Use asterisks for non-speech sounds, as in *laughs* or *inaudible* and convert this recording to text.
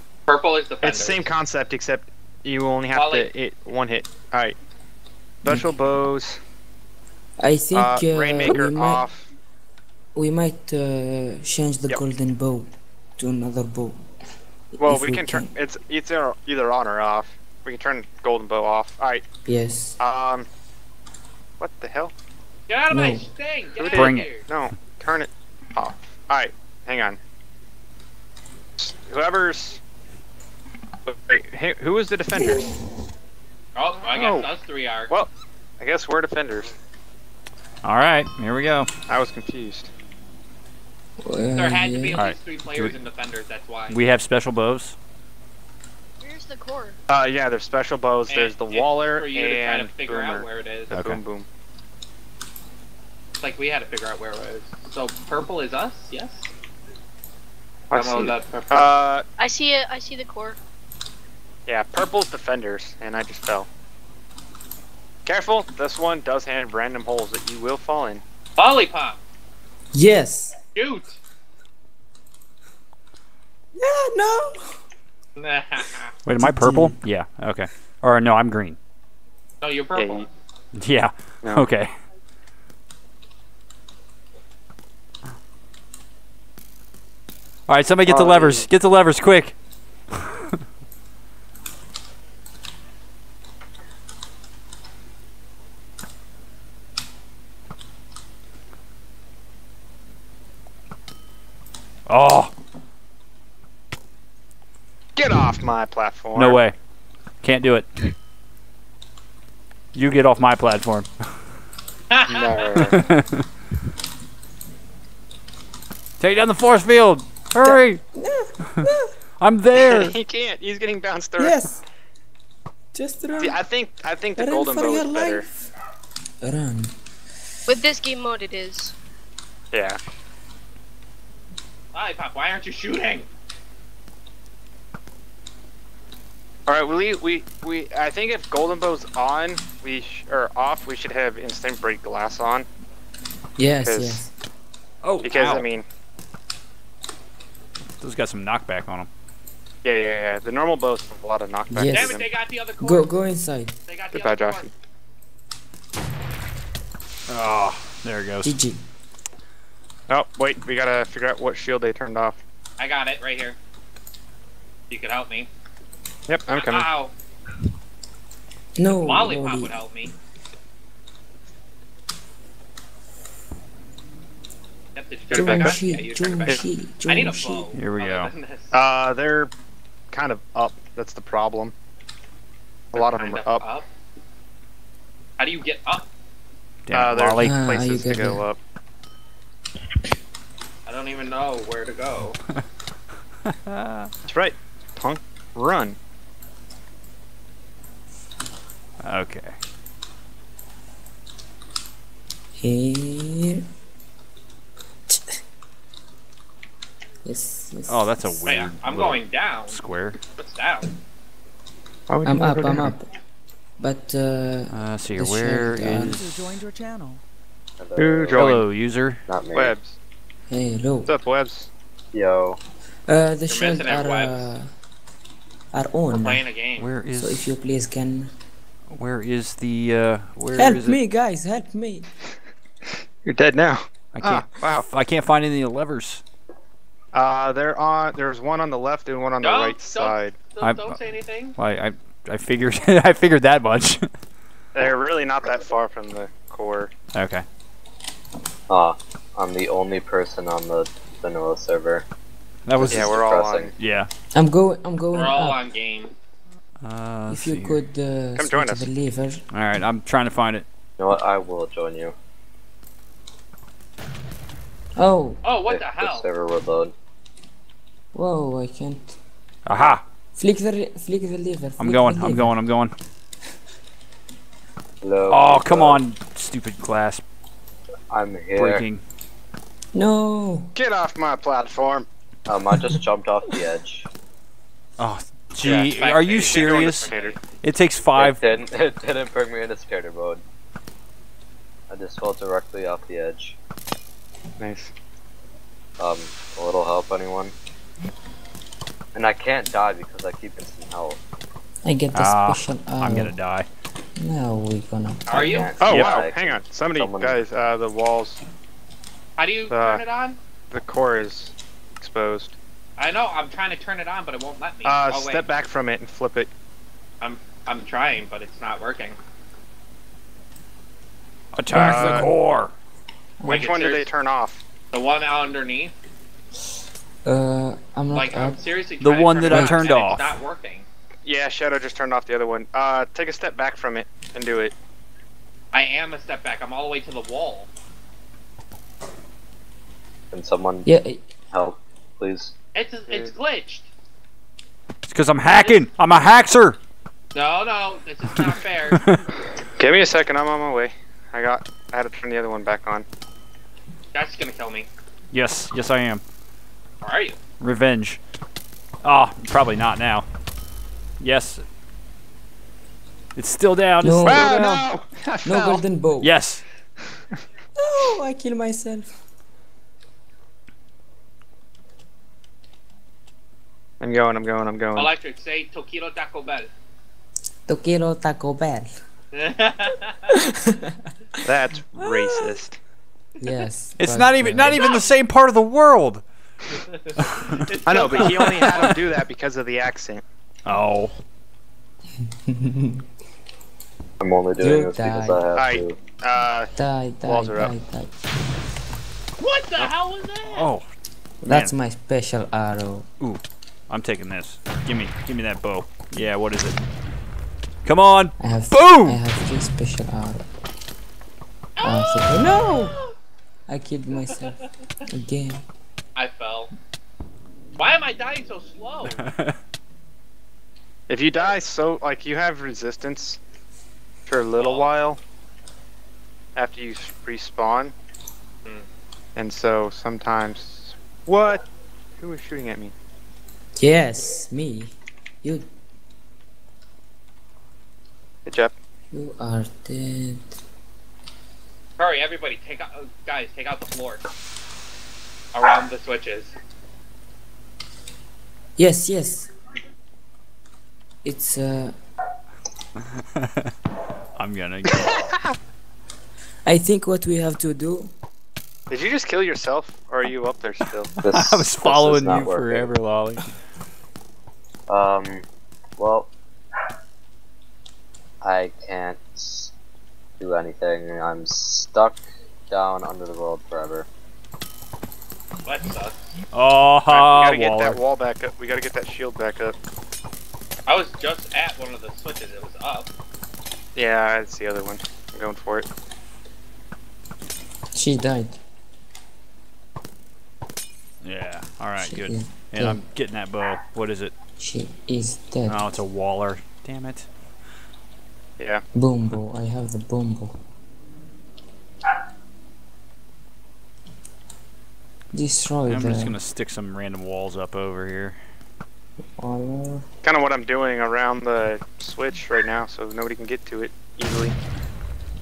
Purple is defender. It's the same concept except you only have Wally. to hit one hit. All right. Special bows. I think Uh, uh, Rainmaker we might off. we might uh, change the Yep. golden bow to another bow. Well, we we can turn. can. It's either either on or off. We can turn golden bow off. All right. Yes. Um. What the hell? Get out of my thing! Get Who out did- Bring it. No. Turn it off. All right. Hang on. Whoever's. Wait, hey, who is the defenders? Oh, I guess Oh. us three are. Well, I guess we're defenders. All right, here we go. I was confused. there had to be at Alright. least three players we- and defenders, that's why. We have special bows. Where's the core? Uh, yeah. There's special bows. And there's the it's Waller for you to try and to figure Boomer. out where it is. Okay. boom boom. It's like we had to figure out where it was. So purple is us, yes? I I don't see. that purple. Uh, I see it. I see the core. yeah. Purple's defenders, and I just fell. Careful. This one does have random holes that you will fall in. Lollipop! Yes. Shoot! Yeah. No. Nah. *laughs* Wait, am I purple? Yeah. Okay. Or no, I'm green. no, you're purple. you- Yeah. No. Okay. All right, somebody get the levers. Get the levers quick. *laughs* Oh, Get off my platform. no way. Can't do it. You get off my platform. *laughs* No. *laughs* Take down the force field. Hurry. *laughs* I'm there. *laughs* he can't. He's getting bounced around. Yes. Just run. See, I think I think the run golden for bow your is better. life. Run. With this game mode, it is. Yeah. Lollipop, why aren't you shooting? All right. We we we. I think if golden bow's on, we sh- or off, we should have instant break glass on Yes. Because- Yes. Oh, because ow. I mean, those got some knockback on them. yeah, yeah, yeah. The normal bows have a lot of knockback. Yes. Damn it, they got the other core. Go go inside. They got the Goodbye, other Joshy. core. Oh, ah, there it goes. GG. Oh wait, we gotta figure out what shield they turned off. I got it right here. You could help me. Yep, I'm coming. Ow! No. Lollipop Wally. would help me. Did you turn it back up? Yeah, you Joshi. turned it back up. Joshi. I need a bow. Here we go. Uh, they're kind of up. That's the problem. A lot of them are up. How do you get up? Damn Uh, it, there's Wally. Ah, places you to go there. up. I don't even know where to go. *laughs* That's right. Punk, run. Okay. Here. Yes. yes. Oh, that's a yes. Wait, weird. I'm going down. square. What's down? Why would I'm up. I'm up. But uh, Uh, let's see here. The Where shield, uh, joined your channel. Who joined? Hello, user. Not me. Webs. hello. What's up, Webs? Yo. Uh, the shield missing our are uh, are We're on. playing a game. Where is? So if you please can Where is the? Uh, where help is me, It? guys, help me. *laughs* You're dead now. I can't. Ah, wow. I can't find any of the levers. Uh, they're on. There's one on the left and one on the Don't- right don't- side. Don't, I'm- don't say anything. I I, I figured. *laughs* I figured that much. They're really not that far from the core. okay. Ah, I'm the only person on the vanilla server. That was. Yeah, we're all on. Yeah. I'm going. I'm going We're all up. on game. Uh, If you here. could uh, Come join switch us. the lever. All right, I'm trying to find it. You know what? I will join you. Oh, Oh, what if the hell? server will load. Whoa! I can't. Aha! Flick the flick the lever. I'm going. the I'm lever. going. I'm going. Hello. Oh, come hello. on, stupid glass I'm here. breaking. No. Get off my platform. Um, I just jumped off the edge. Oh, gee, Yeah, are you You can't go into serious? It takes five. It didn't. *laughs* It didn't bring me into skater mode. I just fell directly off the edge. Nice. Um, a little help, anyone? And I can't die because I keep instant health. I get the Ah, special arrow. I'm gonna die. No, we're gonna. Are you? Oh die wow! 'cause Hang on, somebody, someone- guys. Uh, the walls, How do you Uh, turn it on? the core is exposed. I know. I'm trying to turn it on, but it won't let me. Uh, oh wait, step back from it and flip it. I'm I'm trying, but it's not working. Attack Uh, the core. Which one do it's- they turn off? The one out underneath. Uh, I'm not Like. I'm seriously. The one that I turned off. It's not working. Yeah, Shadow just turned off the other one. Uh, take a step back from it and do it. I am a step back. I'm all the way to the wall. Can someone Yeah, help, please? It's it's glitched. It's because I'm hacking. I'm a hacker. No, no, this is not fair. *laughs* Give me a second. I'm on my way. I got. I had to turn the other one back on. That's gonna kill me. yes, yes I am. Where are you? Revenge. Oh, probably not now. Yes. It's still down. It's No. still Ah, down. no! *laughs* No golden bow. Yes. *laughs* No, I kill myself. I'm going. I'm going. I'm going. Electric, say Tokiro Taco Bell. Tokiro Taco Bell. *laughs* That's racist. Yes. It's not even not even the same part of the world. *laughs* I know, but he only had him do that because of the accent. Oh. *laughs* I'm only doing You this because die. I have Alright. to. Uh, Die, die, Walls are up. die, die. what the hell was that? Oh. That's my special arrow. Ooh, I'm taking this. Give me give me that bow. Yeah, what is it? Come on. I have Boom! I have three special arrow. So- no! *laughs* I killed myself again. I fell. Why am I dying so slow? *laughs* if you die, so like you have resistance for a little Oh. while after you respawn, Hmm. and so sometimes. What? Who was shooting at me? Yes, me. You Good job. you are dead. Hurry, everybody, take out, uh, guys, take out the floor around the switches. Yes, yes. It's uh *laughs* I'm gonna get *laughs* I think what we have to do Did you just kill yourself, or are you up there still? This, *laughs* I was following you working. forever, Lolly. Um, well, I can't do anything. I'm stuck down under the world forever. That sucks. Oh, Alright, we gotta get that wall back up. We gotta get that shield back up. I was just at one of the switches. It was up. Yeah, it's the other one. I'm going for it. she died. Yeah. All right, She good. And dead. I'm getting that bow. What is it? She is dead. Oh, it's a Waller. Damn it. Yeah. Boom bow. I have the boom Destroy I'm the just gonna stick some random walls up over here. water. Kind of what I'm doing around the switch right now, so nobody can get to it easily.